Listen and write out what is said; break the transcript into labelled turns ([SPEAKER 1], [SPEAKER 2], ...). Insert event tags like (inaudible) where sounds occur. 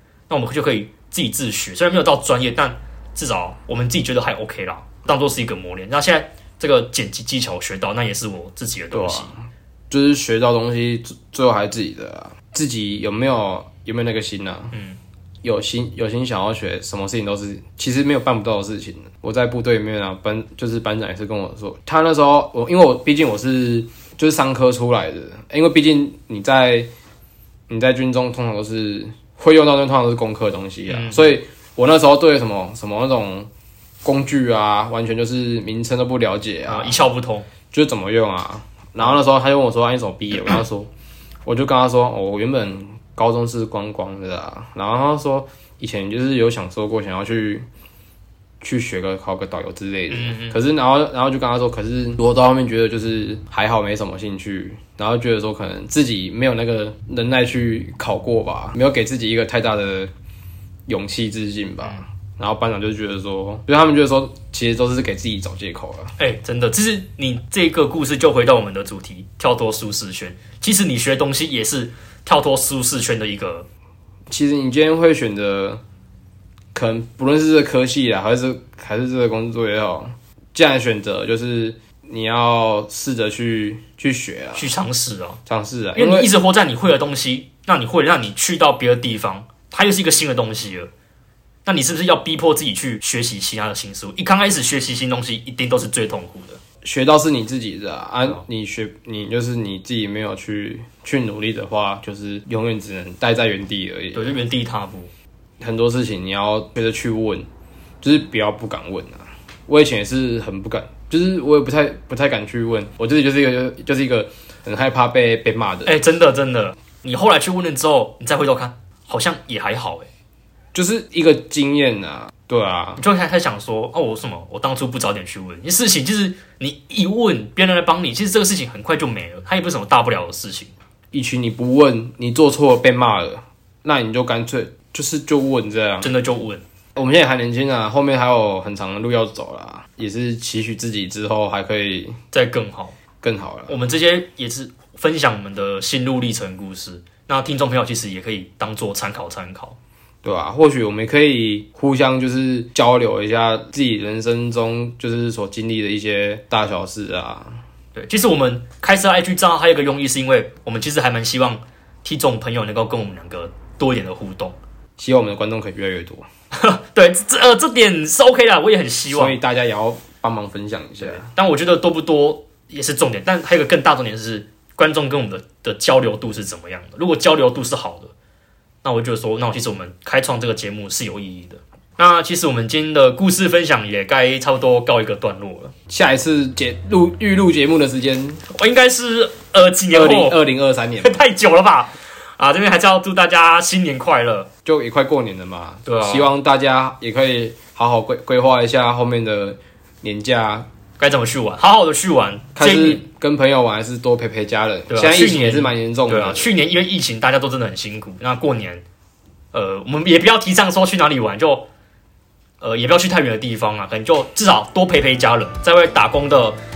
[SPEAKER 1] 那我们就可以自己自学，虽然没有到专业，但至少我们自己觉得还 OK 啦，当做是一个磨练。那现在这个剪辑技巧我学到，那也是我自己的东西。
[SPEAKER 2] 就是学到东西，最最后还是自己的、啊，自己有没有有没有那个心啊？嗯，有心有心想要学，什么事情都是其实没有办不到的事情。我在部队里面啊，班就是班长也是跟我说，他那时候我因为我毕竟我是就是商科出来的，因为毕竟你在你在军中通常都是会用到的，通常都是工科的东西啊，所以我那时候对什么什么那种工具啊，完全就是名称都不了解
[SPEAKER 1] 啊、
[SPEAKER 2] 啊，
[SPEAKER 1] 一窍不通。
[SPEAKER 2] 就是怎么用啊？然后那时候他就问我说：“啊，你怎么毕业？”我跟他说， (clears throat) 我就跟他说：“哦我原本高中是观光的啊。”然后他说以前就是有想说过想要去去学个考个导游之类的，可是然后然后就跟他说，可是我到后面觉得就是还好没什么兴趣，然后觉得说可能自己没有那个能耐去考过吧，没有给自己一个太大的勇气自信吧。然后班长就觉得说，就是他们觉得说，其实都是给自己找借口啊了。
[SPEAKER 1] 哎、真的，其实你这个故事就回到我们的主题，跳脱舒适圈。其实你学东西也是跳脱舒适圈的一个，
[SPEAKER 2] 其实你今天会选择，可能不论是这个科系啊啦，还是还是这个工作也好，既然选择就是你要试着去去学啊，
[SPEAKER 1] 去尝试啊。
[SPEAKER 2] 尝试啊，
[SPEAKER 1] 因
[SPEAKER 2] 因
[SPEAKER 1] 为你
[SPEAKER 2] 为
[SPEAKER 1] 一直活在你会的东西，那你会让你去到别的地方，它又是一个新的东西了。那你是不是要逼迫自己去学习其他的新事物？一刚开始学习新东西，一定都是最痛苦的。
[SPEAKER 2] 学到是你自己的啊，啊你学你就是你自己没有去去努力的话，就是永远只能待在原地而已。
[SPEAKER 1] 对，就原地踏步。
[SPEAKER 2] 很多事情你要学着去问，就是不要不敢问啊。我以前也是很不敢，就是我也不太不太敢去问，我自己就是一个就是一个很害怕被被骂的人
[SPEAKER 1] 哎、真的真的，你后来去问了之后，你再回头看，好像也还好哎、
[SPEAKER 2] 就是一个经验啊，对啊，
[SPEAKER 1] 你就开始想说，哦，我什么？我当初不早点去问，因为事情就是你一问，别人来帮你，其实这个事情很快就没了，它也不是什么大不了的事情。
[SPEAKER 2] 以前你不问，你做错了被骂了，那你就干脆就是就问这样。
[SPEAKER 1] 真的就问，
[SPEAKER 2] 我们现在还年轻啊，后面还有很长的路要走啦，也是期许自己之后还可以
[SPEAKER 1] 再更好。
[SPEAKER 2] 更好了。
[SPEAKER 1] 我们这些也是分享我们的心路历程故事，那听众朋友其实也可以当做参考参考。
[SPEAKER 2] 对吧、或许我们可以互相就是交流一下自己人生中就是所经历的一些大小事啊。
[SPEAKER 1] 对，其实我们开设 IG 账号还有一个用意，是因为我们其实还蛮希望听众朋友能够跟我们两个多一点的互动。
[SPEAKER 2] 希望我们的观众可以越来越多，
[SPEAKER 1] 对，这这呃这点是 OK 的，我也很希
[SPEAKER 2] 所
[SPEAKER 1] 望。
[SPEAKER 2] 以大家也要帮忙分享一下。
[SPEAKER 1] 但我觉得多不多也是重点，但还有一个更大重点是观众跟我们的的交流度是怎么样的。如果交流度是好的，那我就说，那其实我们开创这个节目是有意义的。那其实我们今天的故事分享也该差不多告一个段落了，
[SPEAKER 2] 下一次节录预录节目的时间，
[SPEAKER 1] 我应该是呃几年
[SPEAKER 2] 二零
[SPEAKER 1] 后，
[SPEAKER 2] 二零二三年
[SPEAKER 1] (laughs) 太久了吧？啊，这边还是要祝大家新年快乐。
[SPEAKER 2] 就也快过年了嘛，
[SPEAKER 1] 对啊
[SPEAKER 2] 希望大家也可以好好规规划一下后面的年假，
[SPEAKER 1] 该怎么去玩，好好的去玩。
[SPEAKER 2] 看
[SPEAKER 1] 这一
[SPEAKER 2] 是
[SPEAKER 1] 年
[SPEAKER 2] 跟朋友玩还是多陪陪家人。
[SPEAKER 1] 对啊
[SPEAKER 2] 现在疫
[SPEAKER 1] 去
[SPEAKER 2] 情
[SPEAKER 1] 年
[SPEAKER 2] 也是蛮严重
[SPEAKER 1] 对
[SPEAKER 2] 的，
[SPEAKER 1] 啊，去年因为疫情，大家都真的很辛苦。那过年，呃，我们也不要提倡说去哪里玩，就呃也不要去太远的地方啊，可能就至少多陪陪家人，在外打工的